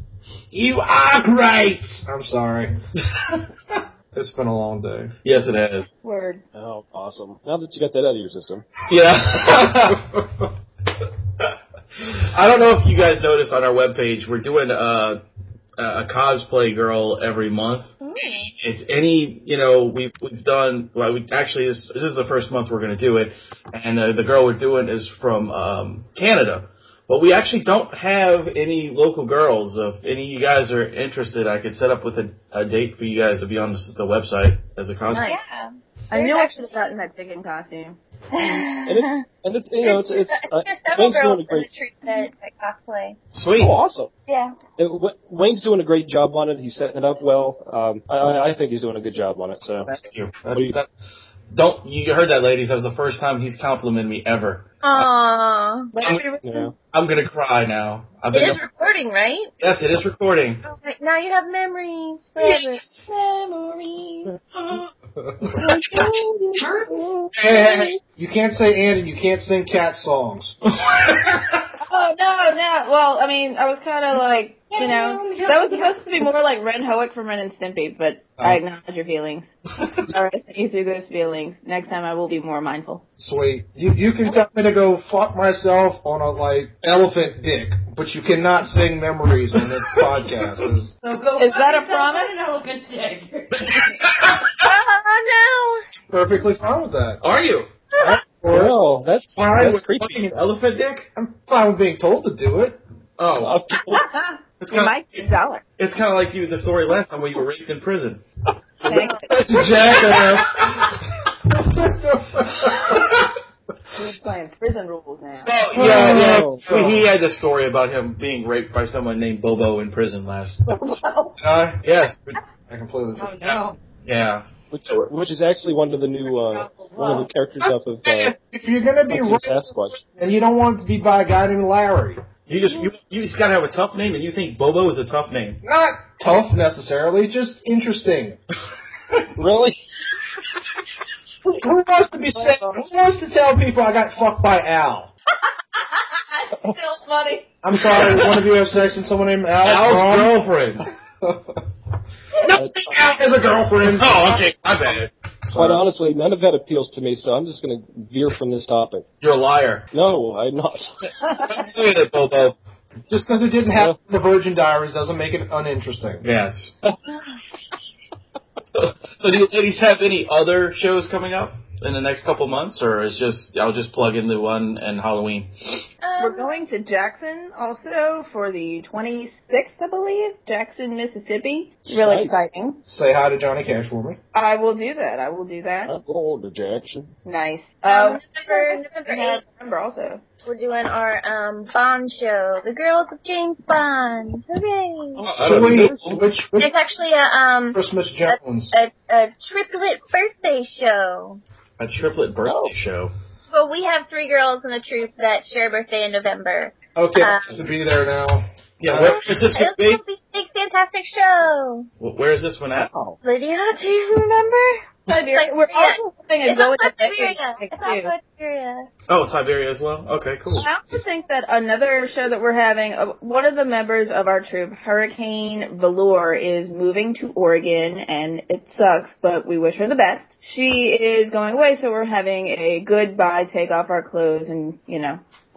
You are great. I'm sorry. It's been a long day. yes, it has. Word. oh, awesome. Now that you got that out of your system. Yeah. I don't know if you guys noticed on our webpage, we're doing uh, a, a cosplay girl every month. Hmm. It's any, you know, we've we've done. Well, we actually this this is the first month we're going to do it, and uh, the girl we're doing is from um, Canada. But we actually don't have any local girls. If any of you guys are interested, I could set up with a, a date for you guys to be on the, s- the website as a cosplay. Yeah. I knew I should have gotten that chicken costume. And it's, and it's you know, it's, it's uh, there's several Wayne's girls doing a in great. the troop that, that cosplay. Sweet. Oh, awesome. Yeah. Uh, Wa- Wayne's doing a great job on it. He's setting it up well. Um, I- I, I think he's doing a good job on it. So Thank you. What do you- That- don't you heard that, ladies? That was the first time he's complimented me ever. Aww. Like, you know, I'm gonna cry now. I've It been is recording, right? yes, it is recording. Oh, right. Now you have memories forever. Memories. Eh, You can't say and and you can't sing cat songs. Oh no, no. Well, I mean, I was kind of like, you know, that was supposed to be more like Ren Hoek from Ren and Stimpy, but I acknowledge your feelings. All right, you through those feelings. Next time, I will be more mindful. Sweet. You you can tell me to go fuck myself on a like elephant dick, but you cannot sing memories on this podcast. It's- So go Is fuck that a yourself promise? on An elephant dick. oh perfectly fine with that. Are you? I'm for it. well, that's Fine that's with creepy. An elephant dick? I'm fine with being told to do it. Oh, Uh, it's You kind of might get a dollar. it's kind of like you the story last time where you were raped in prison. Thanks. That's a jackass. We're playing prison rules now. Oh yeah, yeah. Oh. Well, he had the story about him being raped by someone named Bobo in prison last. I, Yes, I completely Oh no. Uh, yeah. which, which is actually one of the new uh, one of the characters off of uh, If you're gonna be Hunting right, Sasquatch. then you don't want it to be by a guy named Larry. You just you, you just gotta have a tough name, and you think Bobo is a tough name. Not tough necessarily, just interesting. Really? Who who wants to be sick? Who wants to tell people I got fucked by Al? Still funny. I'm sorry, one of you have sex with someone named Al. Wrong. Al's girlfriend. Uh, Al has a girlfriend. Oh, okay, my bad. quite honestly, none of that appeals to me. So I'm just going to veer from this topic. You're a liar. No, I'm not. Don't say that, Bobo. Just because it didn't happen in the Virgin Diaries doesn't make it uninteresting. Yes. so, so do you ladies have any other shows coming up in the next couple months, or is just I'll just plug in the one and Halloween? no. We're Um, going to Jackson also for the 26th, I believe, Jackson, Mississippi. Nice. Really exciting. Say hi to Johnny Cash for me. I will do that. I will do that. I'm going to Jackson. Nice. um, Um, November, November we 8th, have November also. we're doing our um, Bond show. The Girls of James Bond. Hooray. I don't Sweet. Which, which It's actually a, um, Christmas Jones? a, a triplet birthday show. A triplet birthday Oh. show. Well, we have three girls in the troop that share a birthday in November. Okay, to be there now. Yeah, where is this going It's to be? gonna be a big, fantastic show. Wh- Where is this one at? Wow. Lydia, do you remember? Siberia. Like, We're yeah. also having a It's go on with the Siberia. Vikings It's thing, too. on Siberia. Oh, Siberia as well. Okay, cool. I also think that another show that we're having, uh, one of the members of our troop, Hurricane Velour, is moving to Oregon, and it sucks, but we wish her the best. She is going away, so we're having a goodbye, take off our clothes, and you know,